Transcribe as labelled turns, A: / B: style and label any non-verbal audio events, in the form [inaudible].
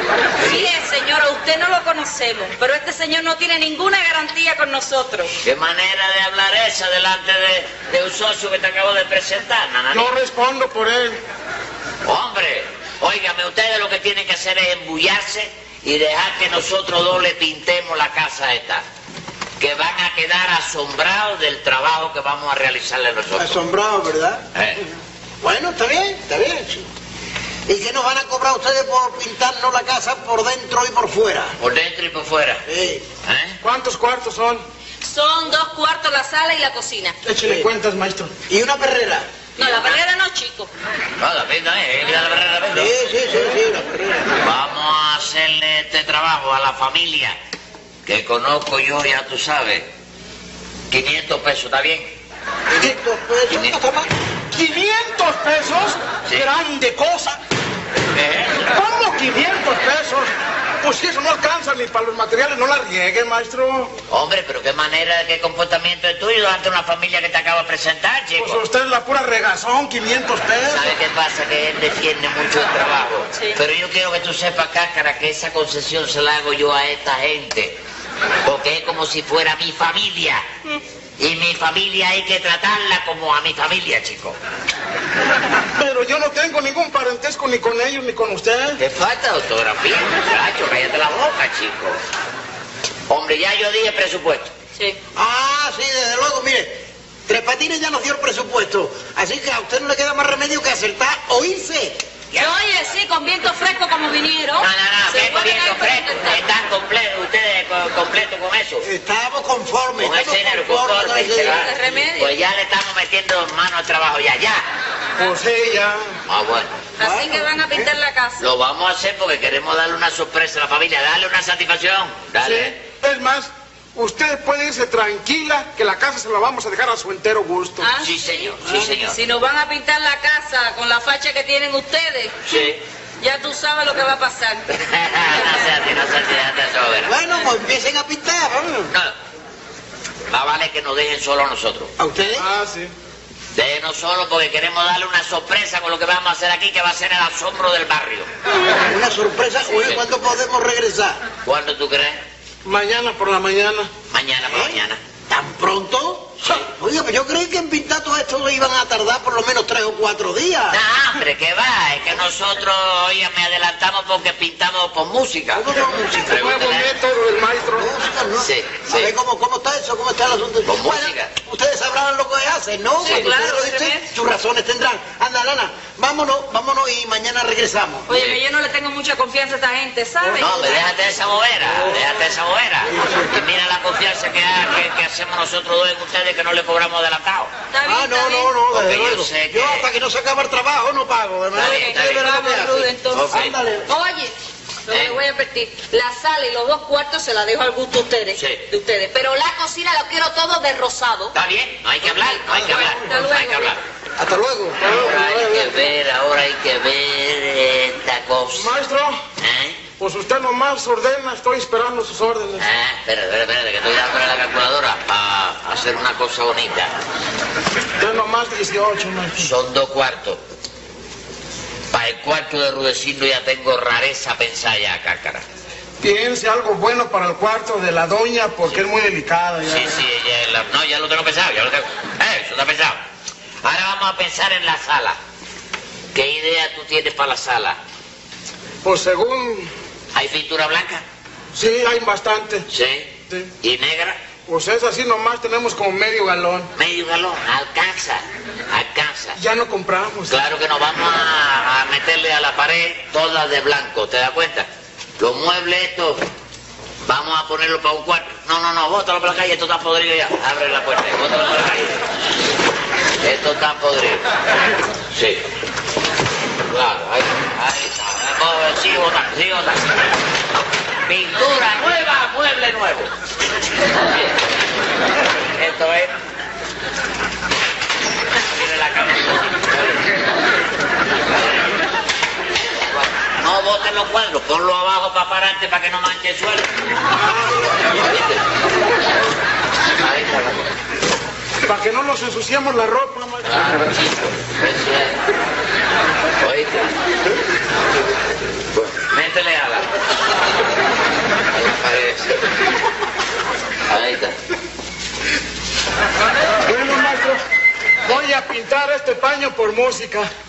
A: Mire, señora, usted no lo conocemos, pero este señor no tiene ninguna garantía con nosotros.
B: ¿Qué manera de hablar esa delante de, de un socio que te acabo de presentar, Nananina?
C: Yo respondo por él.
B: Hombre, óigame, ustedes lo que tienen que hacer es embullarse y dejar que nosotros dos le pintemos la casa esta. Que van a quedar asombrados del trabajo que vamos a realizarle nosotros.
D: Asombrado, ¿verdad?
B: Eh,
D: Bueno, está bien, está bien. sí. ¿Y qué nos van a cobrar ustedes por pintarnos la casa por dentro y por fuera?
B: por dentro y por fuera.
D: Sí.
B: ¿eh?
C: ¿Cuántos cuartos son?
A: Son dos cuartos la sala y la cocina.
C: Échale
D: Sí.
C: cuentas, maestro.
D: ¿Y una perrera?
A: No, la perrera no, chico.
B: No, la pinta, eh, mira la verdad, la pinta.
D: Sí, sí, sí, sí, una perrera.
B: Vamos a hacerle este trabajo a la familia que conozco yo, ya tú sabes. 500 pesos, ¿está bien?
D: 500 pesos, pues, no está mal.
C: 500 pesos,
B: Sí.
C: grande cosa.
B: ¿Qué es eso?
C: ¿Cómo 500 pesos? Pues si eso no alcanza ni para los materiales, no la riegue, maestro.
B: Hombre, pero qué manera, qué comportamiento es tuyo ante una familia que te acaba de presentar, chico.
C: Pues usted es la pura regazón, 500 pesos.
B: ¿Sabe qué pasa? Que él defiende mucho el trabajo.
A: Sí.
B: Pero yo quiero que tú sepas, Cáscara, que esa concesión se la hago yo a esta gente. Porque es como si fuera mi familia.
A: Mm.
B: Y mi familia hay que tratarla como a mi familia, chico.
C: Pero yo no tengo ningún parentesco ni con ellos ni con usted.
B: Te falta autografía, muchacho. Cállate la boca, chico. Hombre, ya yo dije presupuesto.
A: Sí.
D: Ah, sí, desde luego, mire. Tres Patines ya nos dio el presupuesto. Así que a usted no le queda más remedio que acertar o irse.
A: Y oye, sí, con viento fresco como vinieron.
B: No, no, no,
A: se
B: vengo
A: pueden
B: bien
A: ahí
B: completo.
A: presentar.
B: Están completos, ustedes co- completos con eso.
D: Estábamos conformes.
B: Con ese dinero,
D: estamos
B: conforme,
D: conformes.
B: se va.
A: de remedio.
B: Pues ya le estamos metiendo mano al trabajo, ya, ya.
C: Pues ella.
B: Ah, bueno.
A: Así que van a pintar la casa.
B: Lo vamos a hacer porque queremos darle una sorpresa a la familia, darle una satisfacción. Dale.
C: Sí. Es más, usted puede irse tranquila que la casa se la vamos a dejar a su entero gusto.
A: Ah,
B: Sí, señor, sí, señor.
A: Si nos van a pintar la casa con la facha que tienen ustedes,
B: Sí. [laughs]
A: ya tú sabes lo que va a pasar.
B: no se hace, no se hace, déjate de sobra.
D: Bueno, pues empiecen a pintar, vamos.
B: No. Más vale que nos dejen solo a nosotros.
D: ¿A ustedes?
C: Ah, sí.
B: Déjenos solo porque queremos darle una sorpresa con lo que vamos a hacer aquí, que va a ser el asombro del barrio. Ah.
D: Una sorpresa, oye, ¿cuándo podemos regresar?
B: ¿Cuándo tú crees?
C: Mañana por la mañana.
B: Mañana
A: ¿Eh?
B: por la mañana.
D: ¿Tan pronto? Oye, pues yo creí que en pintar todo esto iban a tardar por lo menos tres o cuatro días.
B: No, Ah, hombre, que va, es que nosotros, oye, me adelantamos porque pintamos con música.
D: ¿Cómo con música?
C: Nuevo
B: Pregúntale.
C: método del maestro.
D: Música, ¿no?
B: Sí,
D: A
B: sí.
D: ver, ¿cómo, ¿cómo está eso? ¿Cómo está el asunto?
B: Con
D: Bueno,
B: música.
D: ustedes sabrán lo que hacen, ¿no?
A: Sí,
D: Cuando
A: claro,
D: ustedes lo
A: de
D: dicen,
A: repente.
D: sus razones tendrán. Anda, Lana, vámonos, vámonos y mañana regresamos.
A: Oye, que yo no le tengo mucha confianza a esta gente, ¿sabes?
B: No, hombre, déjate esa bobera, déjate esa bobera. Y mira la confianza que, ha- que- que hacemos nosotros dos en ustedes que no le cobramos adelantado.
A: Está bien,
D: Ah,
A: está
D: no,
A: bien.
D: no, no,
B: Porque
D: desde
B: yo
D: luego.
B: sé
D: Yo
B: que-
D: hasta que no se acaba el trabajo no pago, de manera
B: Está
D: que
B: bien, está
D: ustedes
B: bien.
D: verán lo que
A: Vamos,
D: hacen.
A: Rudo, entonces.
B: Ok.
D: Ándale.
A: Oye, lo que
B: ¿Eh?
A: voy a advertir, la sala y los dos cuartos se la dejo al gusto a ustedes,
B: Sí.
A: de ustedes. Pero la cocina la quiero todo de rosado.
B: Está bien, no hay que hablar, no hay que hablar,
A: Hasta
B: no hay
A: luego.
B: que hablar.
D: Hasta luego.
B: Ahora hay que ver, ahora hay que ver esta cosa.
C: Maestro,
B: ¿Eh?
C: pues usted nomás ordena, estoy esperando sus órdenes.
B: Ah, espera, espera, espera, que estoy dando la calculadora para hacer una cosa bonita.
C: Usted nomás 18, maestro.
B: Son dos cuartos. Para el cuarto de Rudecindo ya tengo rareza pensada ya, cáscara.
C: Piense algo bueno para el cuarto de la doña porque es muy delicada. ya.
B: Sí, sí, ya la- no, ya lo tengo pensado, ya lo tengo. Eh, eso está pensado. Ahora vamos a pensar en la sala. ¿Qué idea tú tienes para la sala?
C: Pues según.
B: ¿Hay pintura blanca?
C: Sí, hay bastante.
B: Sí.
C: Sí.
B: ¿Y negra?
C: Pues es así nomás, tenemos como medio galón.
B: Medio galón, alcanza, alcanza.
C: Ya no compramos.
B: Claro que nos vamos a, a meterle a la pared todas de blanco, ¿te das cuenta? Los muebles estos, vamos a ponerlo para un cuarto. No, no, no, bótalo para la calle, esto está podrido ya. Abre la puerta, y bótalo para la calle. Esto está podrido. Sí. Claro, ahí, ahí está. Vamos, Sí, botando, sí, botando. Pintura nueva, mueble nuevo. Esto es. Mire la cama. No boten los cuadros, ponlo abajo para pararte para que no manche el suelo. ¿Oíste? Ahí está la cosa.
C: Para que no nos ensuciemos la ropa, maestro.
B: Ah, chico, eso es. ¿Oíste?
C: este paño por música.